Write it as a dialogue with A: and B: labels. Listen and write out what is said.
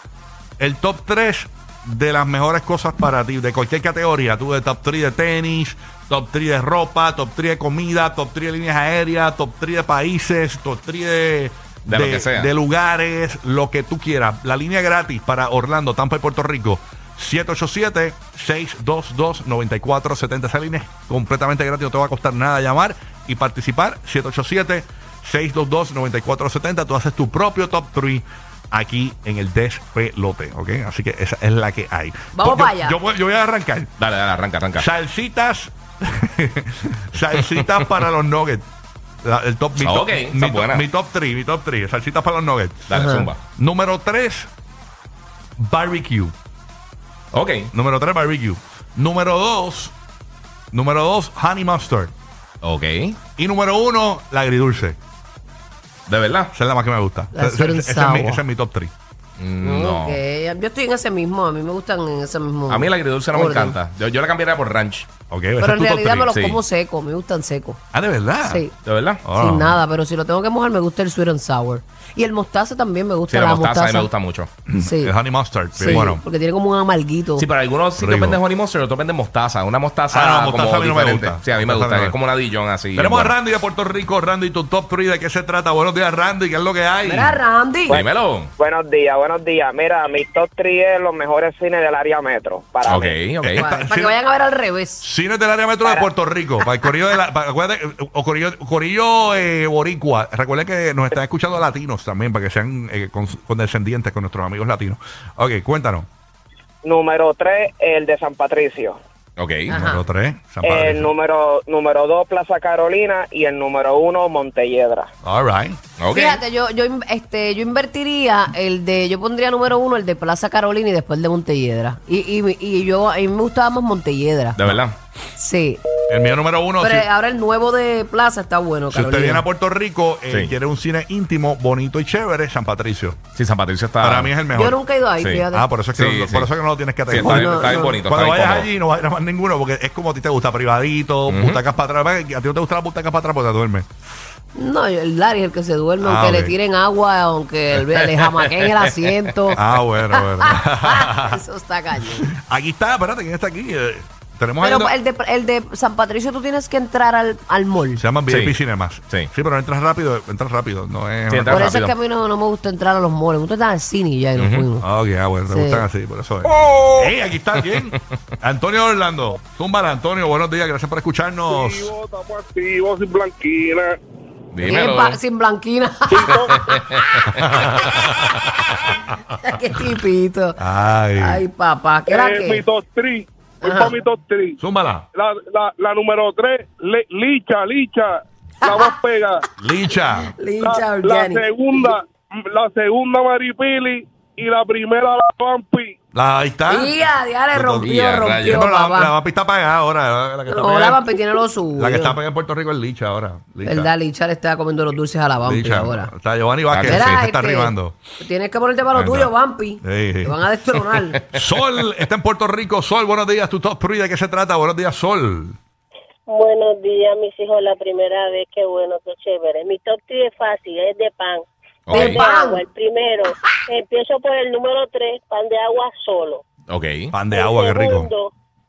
A: El top 3 de las mejores cosas para ti, de cualquier categoría. Tú de top 3 de tenis, top 3 de ropa, top 3 de comida, top 3 de líneas aéreas, top 3 de países, top 3 de...
B: De lo que sea.
A: de lugares, lo que tú quieras. La línea gratis para Orlando, Tampa y Puerto Rico. 787-622-9470. Esa línea es completamente gratis, no te va a costar nada llamar y participar. 787-622-9470. Tú haces tu propio top 3 aquí en el despelote, ¿ok? Así que esa es la que hay. Pues
C: Vamos
A: Yo-
C: para allá.
A: Yo, voy- yo voy a arrancar.
B: Dale, dale, arranca, arranca.
A: Salsitas. salsitas para los nuggets. La- el top, mi,
B: Ah,
A: top,
B: ok, está
A: mi, top,
B: buena.
A: mi top 3, mi top 3. Salsitas para los nuggets.
B: Dale,
C: Ajá.
B: zumba.
A: Número 3, barbecue.
B: Ok.
A: Número 3, barbecue. Número 2, número 2, honey mustard.
B: Ok. De
A: Y número 1, la agridulce.
B: verdad.
A: Esa es la más que me gusta.
C: La
A: Esa- esa-
C: sweet and
A: esa es mi-
C: sour.
A: esa es mi top 3.
B: No.
C: Ok, Yo estoy en ese mismo, a mí me gustan en ese mismo.
B: A mí la agridulce no me
C: orden.
B: encanta. Yo, yo la cambiaría por ranch.
A: Ok,
C: Pero en realidad me los
B: sí.
C: como seco, me gustan secos.
A: Ah, ¿de verdad?
C: Sí.
B: ¿De verdad?
A: Ah.
C: Sin nada, pero si lo tengo que mojar me gusta el sweet and sour. Y el mostaza también me gusta
B: Sí, la mostaza a mí me gusta mucho.
C: Sí.
A: El honey mustard.
C: Sí,
A: Bueno.
C: porque tiene como un amarguito.
B: Sí, pero algunos sí que
A: Rico.
B: venden honey mustard, otros venden mostaza. Una mostaza,
A: Ah, no, mostaza
B: como
A: a mí no me
B: diferente.
A: gusta.
B: Sí, a mí me
A: Mostaza
B: gusta,
A: no me
B: es como una Dijon así.
A: Tenemos
B: bueno.
A: a Randy de Puerto Rico. Randy, tu top 3 de qué se trata. Buenos días, Randy. ¿Qué es lo que hay?
C: Mira, Randy.
B: Dímelo.
D: Buenos días, buenos días. Mira, mi top 3 es los mejores cines del área metro. Para
B: Ok,
D: mí.
B: ok.
A: Esta-
C: Para, para que
A: cine-
C: vayan a ver al revés.
A: Cines del área metro de Puerto Rico. Para el corillo de la. para- acuérdate, eh, o corillo, corillo eh, boricua. Recuerden que nos están escuchando latinos también, para que sean eh, cons- condescendientes con nuestros amigos latinos. Ok, cuéntanos.
D: Número 3, el de San Patricio.
B: Ok.
C: Ajá.
A: Número 3.
E: Eh,
A: San
D: El
A: Patricio.
D: número número 2, Plaza Carolina. Y el número 1, Montelledra.
A: All right.
B: Ok.
C: Fíjate, yo, yo, in- este, yo invertiría el de, yo pondría número uno el de Plaza Carolina y después el de Montelledra. Y, y, y yo, a mí me gustaba más Montelledra.
B: De verdad.
C: Sí.
A: El mío número uno.
C: Pero eh,
A: si-
C: ahora el nuevo de Plaza está bueno,
A: Si
C: Carolina.
A: usted viene a Puerto Rico, eh,
B: Sí.
A: quiere un cine íntimo, bonito y chévere, San Patricio.
B: Sí, San Patricio está.
A: Para mí es el mejor.
C: Yo nunca he ido ahí,
B: Sí.
C: fíjate.
A: Ah, por eso, es que
B: Sí,
A: no,
B: sí.
A: por eso es que no lo tienes que
B: Sí,
A: atacar.
B: está, bien,
C: No,
B: está bien
C: no.
B: bonito.
A: Cuando
B: está bien
A: vayas
B: cómodo.
A: allí no vas a ir a más ninguno porque es como a ti te gusta, privadito, butacas para atrás. A ti no te gusta la butacas para atrás porque te duermes.
C: No, el Larry es el que se duerme,
A: Ah,
C: aunque
A: ok.
C: le tiren agua, aunque el- le jamaquen el asiento.
A: Ah, bueno, bueno.
C: Eso está cañón.
A: aquí está, espérate, ¿quién está aquí? Eh, tenemos ahí
C: Pero pues,
A: uno-
C: el de, el de San Patricio tú tienes que entrar al, al mall.
A: Se llaman VIP
B: Sí.
A: Cinemas.
B: Sí.
A: pero entras rápido, entras rápido. No es.
B: Sí,
A: una
B: entras
C: Por eso
A: cosa-
C: es
B: rápido.
C: que a mí no, no me gusta entrar a los malls. Me gusta estar al cine y ya y nos fuimos.
A: Ah, ok, ah, bueno, te
C: Sí.
A: gustan así, por eso es. ¡Ey, aquí está quién! Antonio Orlando. Túmbala, Antonio, buenos días, gracias por escucharnos.
F: Estamos activos sin blanquina.
B: Dímelo.
C: Bien,
A: eh.
C: pa- sin blanquina. Qué tipito.
A: Ay.
C: Ay, papá. ¿Qué era
F: Eh, mi
C: qué?
F: top 3. Voy
C: Ajá.
F: para mi top 3.
A: Zúmbala.
F: La, la, la número 3, Licha, Licha. La voz pega.
A: Licha.
C: Licha
F: La, la
C: Organic.
F: segunda, la segunda Maripili. Y la primera, la Pampi.
A: La, ahí está.
C: Y a diario
A: Pero-
C: rompió,
B: Ya,
A: Sí,
B: rayos.
C: rompió,
A: pero la,
C: papá.
A: la papi está pagada ahora. La, la que está
C: no, la
A: pagada-
C: papi tiene lo suyo.
A: la que está pagada en Puerto Rico es Licha ahora. Licha.
C: ¿Verdad? Licha le está comiendo los dulces a la Bampi
A: Licha.
C: ahora.
A: Está Giovanni Vázquez,
B: Ah,
A: se
B: Verá,
A: está
C: este,
A: arribando.
C: Tienes que ponerte para lo
A: Anda.
C: tuyo, Bampi.
A: Sí, sí.
C: Te van a destronar.
A: Sol está en Puerto Rico. Sol, buenos días. ¿Tu top three de qué se trata? Buenos días, Sol.
E: Buenos días, mis hijos. La primera vez, qué bueno, qué chévere. Mi top 3 es fácil, es de pan.
B: Ok.
C: De pan.
E: Agua, el primero. Empiezo por el número 3, pan de agua solo.
B: Ok.
A: Pan de
E: El
A: agua, qué rico.
E: segundo,